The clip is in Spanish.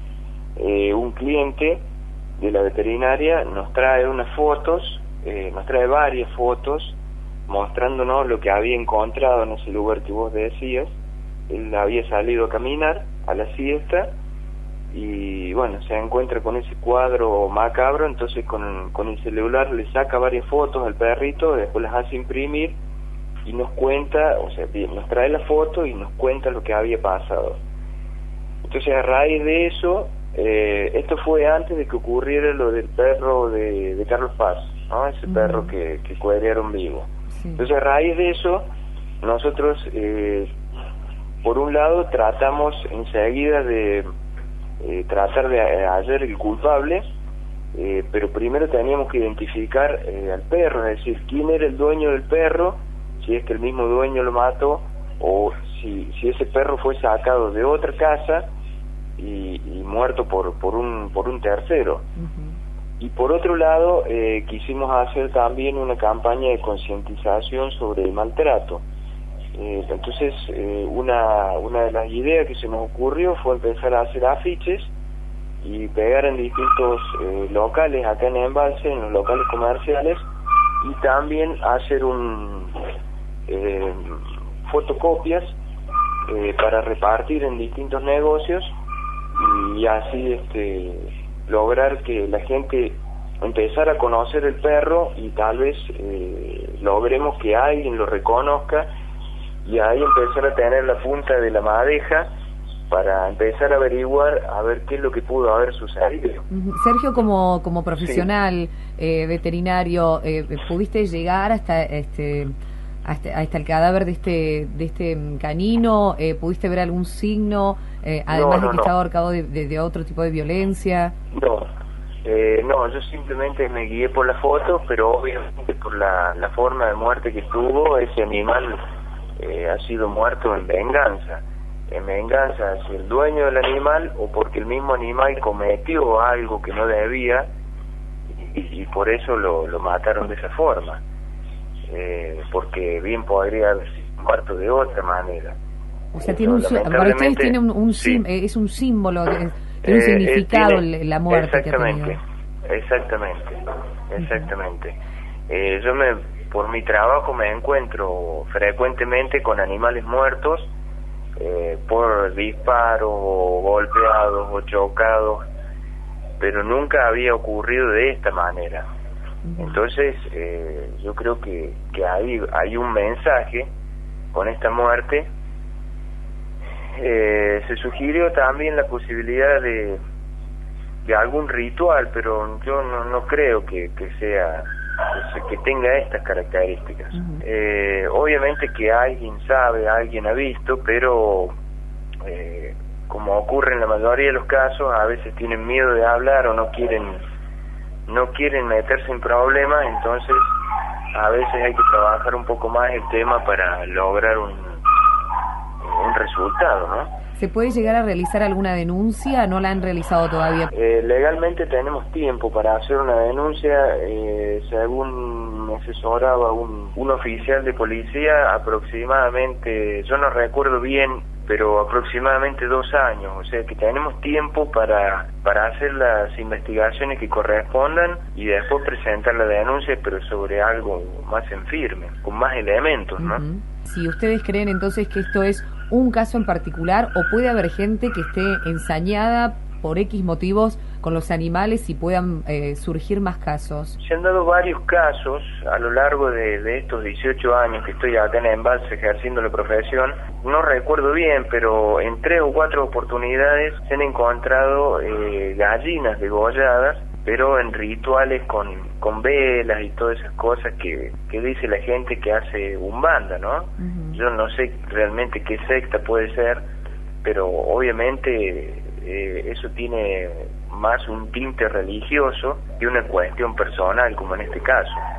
eh, un cliente de la veterinaria nos trae unas fotos, eh, nos trae varias fotos mostrándonos lo que había encontrado en ese lugar que vos decías. Él había salido a caminar a la siesta y bueno, se encuentra con ese cuadro macabro, entonces con, con el celular le saca varias fotos al perrito, después las hace imprimir y nos cuenta, o sea, nos trae la foto y nos cuenta lo que había pasado. Entonces a raíz de eso, eh, esto fue antes de que ocurriera lo del perro de, de Carlos Paz, ¿no? ese perro que, que cuadrearon vivo. Entonces a raíz de eso, nosotros, eh, por un lado, tratamos enseguida de eh, tratar de hallar el culpable, eh, pero primero teníamos que identificar eh, al perro, es decir, quién era el dueño del perro, si es que el mismo dueño lo mató, o si, si ese perro fue sacado de otra casa y, muerto por, por, un, por un tercero. Y por otro lado, eh, quisimos hacer también una campaña de concientización sobre el maltrato. Eh, entonces, eh, una, una de las ideas que se nos ocurrió fue empezar a hacer afiches y pegar en distintos eh, locales acá en Embalse, en los locales comerciales, y también hacer un fotocopias para repartir en distintos negocios y así este lograr que la gente empezar a conocer el perro y tal vez eh, logremos que alguien lo reconozca y ahí empezar a tener la punta de la madeja para empezar a averiguar a ver qué es lo que pudo haber sucedido. Sergio, como, como profesional eh, veterinario, eh, ¿pudiste llegar hasta este hasta, el cadáver de este de este canino? Eh, ¿Pudiste ver algún signo, además de que estaba ahorcado de, de, otro tipo de violencia? No, eh, no, yo simplemente me guié por la foto, pero obviamente por la, la forma de muerte que tuvo, ese animal eh, ha sido muerto en venganza. En venganza hacia el dueño del animal o porque el mismo animal cometió algo que no debía y, por eso lo, lo, mataron de esa forma. Eh, porque bien podría haber sido muerto de otra manera. O sea, tiene un, para ustedes tiene un, un es un símbolo. De tiene un eh, significado la muerte exactamente, Exactamente, exactamente. Eh, yo me, por mi trabajo me encuentro frecuentemente con animales muertos eh, por disparos o golpeados o chocados, pero nunca había ocurrido de esta manera. Entonces, eh, yo creo que, que hay, hay un mensaje con esta muerte eh, se sugirió también la posibilidad de, de algún ritual, pero yo no, no creo que, que sea que tenga estas características. eh, obviamente que alguien sabe, alguien ha visto, pero eh, como ocurre en la mayoría de los casos, a veces tienen miedo de hablar o no quieren no quieren meterse en problemas, entonces a veces hay que trabajar un poco más el tema para lograr un un resultado, ¿no? ¿Se puede llegar a realizar alguna denuncia? ¿No la han realizado todavía? Eh, legalmente tenemos tiempo para hacer una denuncia. Eh, según me asesoraba un, un oficial de policía, aproximadamente, yo no recuerdo bien, pero aproximadamente dos años. O sea que tenemos tiempo para, para hacer las investigaciones que correspondan y después presentar la denuncia, pero sobre algo más en firme, con más elementos, ¿no? Si ustedes creen entonces que esto es un caso en particular o puede haber gente que esté ensañada por X motivos con los animales y puedan eh, surgir más casos? Se han dado varios casos a lo largo de, estos 18 años que estoy acá en Embalse ejerciendo la profesión. No recuerdo bien, pero en tres o cuatro oportunidades se han encontrado eh, gallinas degolladas pero en rituales con, con velas y todas esas cosas que, que dice la gente que hace un banda, ¿no? Yo no sé realmente qué secta puede ser, pero obviamente eh, eso tiene más un tinte religioso que una cuestión personal, como en este caso.